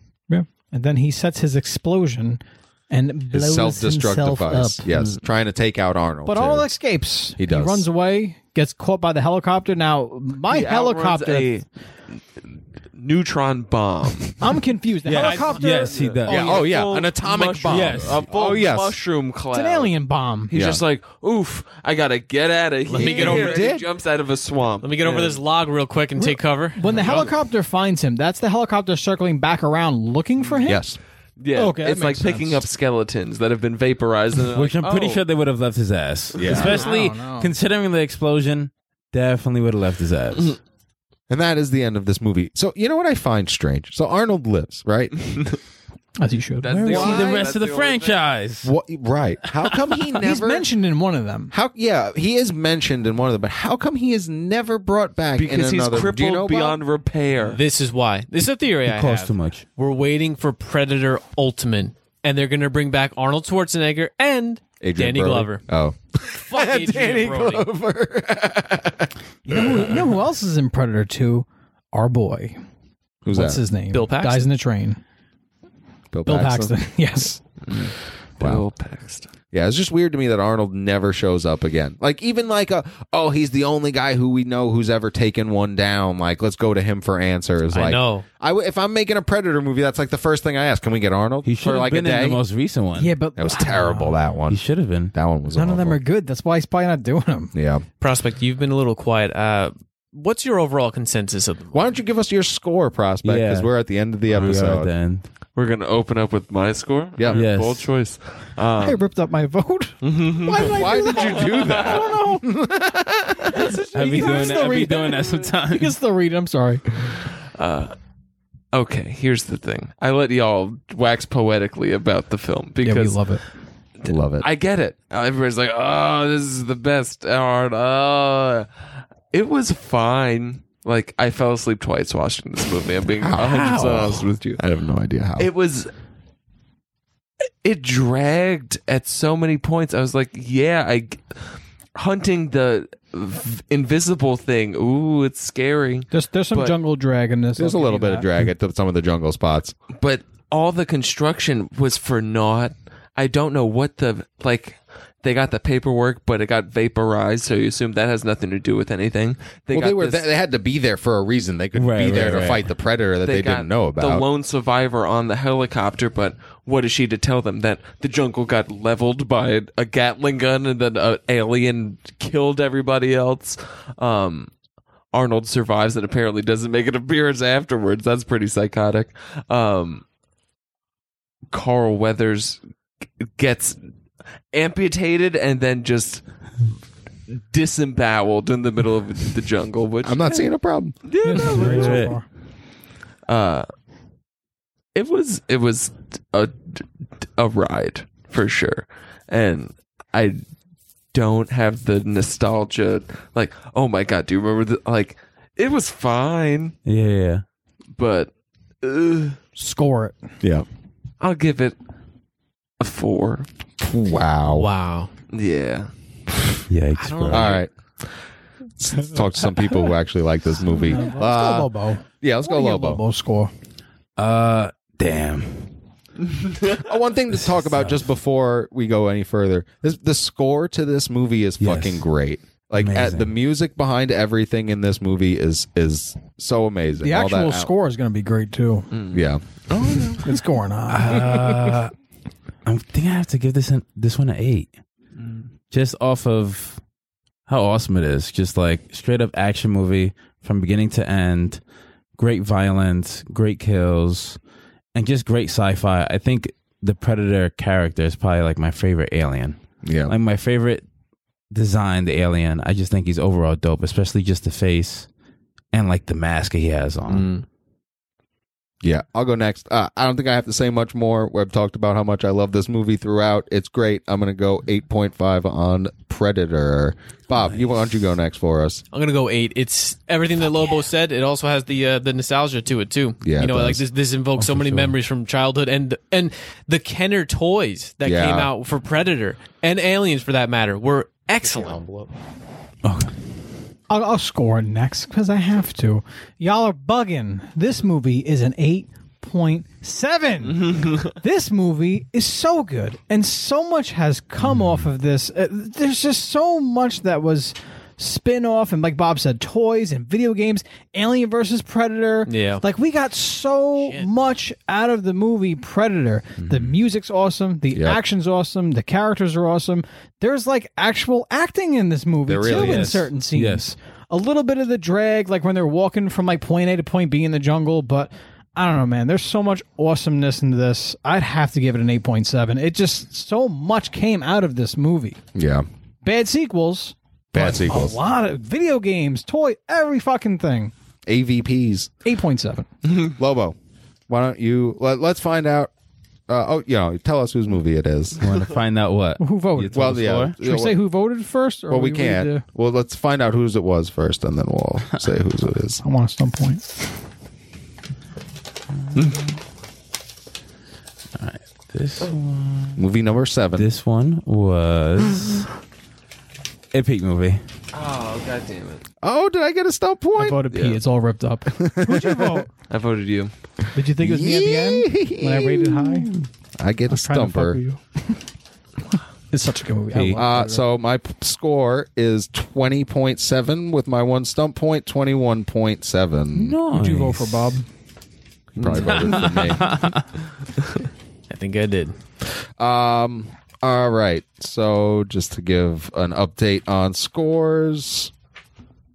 Yeah. And then he sets his explosion and blows His self-destruct himself device. up. Yes, trying to take out Arnold. Hmm. But too. Arnold escapes. He does. He runs away, gets caught by the helicopter. Now, my He outruns helicopter. a neutron bomb. I'm confused. The I- helicopter. yes, he does. Yeah, oh, yeah, full an atomic mushroom- bomb. Yes. A full Oh, yes. mushroom cloud. It's an alien bomb. He's Yeah. just like, oof, I gotta get out of here. Let me get over and he it. jumps out of a swamp. Let me get over this log real quick and take cover. When the helicopter finds him, that's the helicopter circling back around looking for him. Yes. Yeah, Okay, that it's like makes picking up skeletons that have been vaporized. And they're Which I'm like, pretty "Oh, sure they would have left his ass. Yeah. Especially considering the explosion, definitely would have left his ass. And that is the end of this movie. So you know what I find strange? So Arnold lives, right? As he should. That's We the, see only- the that's rest of the only thing. franchise. what, right. How come he never He's mentioned in one of them. How yeah, he is mentioned in one of them, but how come he is never brought back in Because he's another- crippled Do you know about- beyond repair. This is why. This is a theory I Cost have. too much. We're waiting for Predator Ultimate, and they're going to bring back Arnold Schwarzenegger and Adrian Danny Brody? Glover. Oh. Fuck Adrian Brody. You know, who, you know who else is in Predator 2? Our boy. Who's What's that? his name? Bill Paxton? Dies in the train. Bill Paxton. yes. Bill Paxton. Yeah, it's just weird to me that Arnold never shows up again. Like even like a oh, he's the only guy who we know who's ever taken one down. Like let's go to him for answers. I Like know. I w- if I'm making a Predator movie, that's like the first thing I ask. Can we get Arnold He should for have like been a in day? the most recent one. Yeah, but that was terrible. That He one. should have been. That one was. None of them awful. are good. That's why he's probably not doing them. Yeah. Prospect, you've been a little quiet. Uh, what's your overall consensus of the Why don't you give us your score, prospect? Yeah. Because we're at the end of the We are episode. at the end. We're gonna open up with my score. Yeah. Yes. bold choice. I Um, ripped up my vote. why did I Why do did that? you do that? I don't know. I be doing That's that. I the be reason. doing that sometimes. It's the read. I'm sorry. okay, here's the thing. I let y'all wax poetically about the film Yeah, we because love it. Love it. I get it. Uh, Everybody's like, "Oh, this is the best." Art. Oh, it was fine. Like I fell asleep twice watching this movie. I'm being 100 percent honest with you. I have no idea how. It was. It dragged at so many points. I was like, "Yeah, I g- hunting the v- invisible thing. Ooh, it's scary." There's there's some But- jungle drag in this. There's a I'll little give you bit of drag at the, some of the jungle spots. but all the construction was for naught. I don't know what the like. They got the paperwork, but it got vaporized, so you assume that has nothing to do with anything. They well, got they were this- they had to be there for a reason. They could Right, be there right, to right. fight the predator that they, got didn't know the about. lone survivor on the helicopter. But what is she to tell them that the jungle got leveled by a Gatling gun and then an alien killed everybody else? Um, Arnold survives and apparently doesn't make an appearance afterwards. That's pretty psychotic. Um, Carl Weathers g- gets amputated and then just disemboweled in the middle of the jungle. Which I'm not seeing a problem. Yeah, no, that. Wait, wait. uh it was it was a a ride for sure and i don't have the nostalgia like oh my god do you remember the like it was fine Yeah, yeah, yeah. but uh, Score it. Yeah. i'll give it a 4 Wow. Wow. yeah Yikes, don't bro. All right. Let's talk to some people who actually like this movie. Uh, Lobo. yeah, let's go Lobo. Lobo score. Uh, damn. Uh, one thing to talk about just before we go any further is the score to this movie is Yes. fucking great. Like at Amazing. the music behind everything in this movie is is so amazing. The All that actual out- Mm. score is going to be great too. Yeah. It's going on. Uh, I think I have to give this an, this one an eight, just off of how awesome it is. Just like straight up action movie from beginning to end, great violence, great kills, and just great sci-fi. I think the Predator character is probably like my favorite alien. Yeah. Like my favorite designed alien. I just think he's overall dope, especially just the face and like the mask he has on. Mm. Yeah, I'll go next. Uh, I don't think I have to say much more. Webb talked about how much I love this movie throughout. It's great. I'm going to go 8.5 on Predator. Bob, you why don't you go next for us? I'm gonna go eight. It's everything that Lobo said. It also has the uh, the nostalgia to it too. Yeah, you know, it like does. Oh, this this invokes so many memories from childhood and and the Kenner toys that Yeah. came out for Predator and Aliens for that matter were excellent. I'll, I'll score next because I have to. Y'all are bugging. This movie is an eight 8.7. this movie is so good, and so much has come off of this. Uh, there's just so much that was spin off, and like Bob said, toys and video games, Alien versus Predator. Yeah. Like, we got so much out of the movie Predator. Mm-hmm. The music's awesome, the action's awesome, the characters are awesome. There's like actual acting in this movie, There really too, in is. certain scenes Yes. a little bit of the drag, like when they're walking from like point A to point B in the jungle, but I don't know, man. There's so much awesomeness in this. I'd have to give it an 8.7. It just so much came out of this movie. Yeah. Bad sequels, Bad a sequels. lot of video games, toy, every fucking thing. AVPs. 8.7. Lobo, why don't you let, us find out? Uh, oh, you know, tell us whose movie it is. Want to find out what? Who voted? well, yeah. Should we say who voted first? Or Well, we we can't. read Well, let's find out whose it was first, and then we'll say whose it is. the- I want at some point. This Movie number seven. this one was a peak movie. Oh god damn it! Oh, did I get a stump I point? voted P. It's all ripped up. Who'd you vote? I voted you. Did you think it was me at the end when I rated high? I get Trying to a fuck stumper. with you. it's such a good movie. I love Uh, so my p- score is twenty point seven with my one stump point, twenty one point seven. No, Who'd you vote for, Bob? Probably voted for me. I think I did. Um, all right. So just to give an update on scores,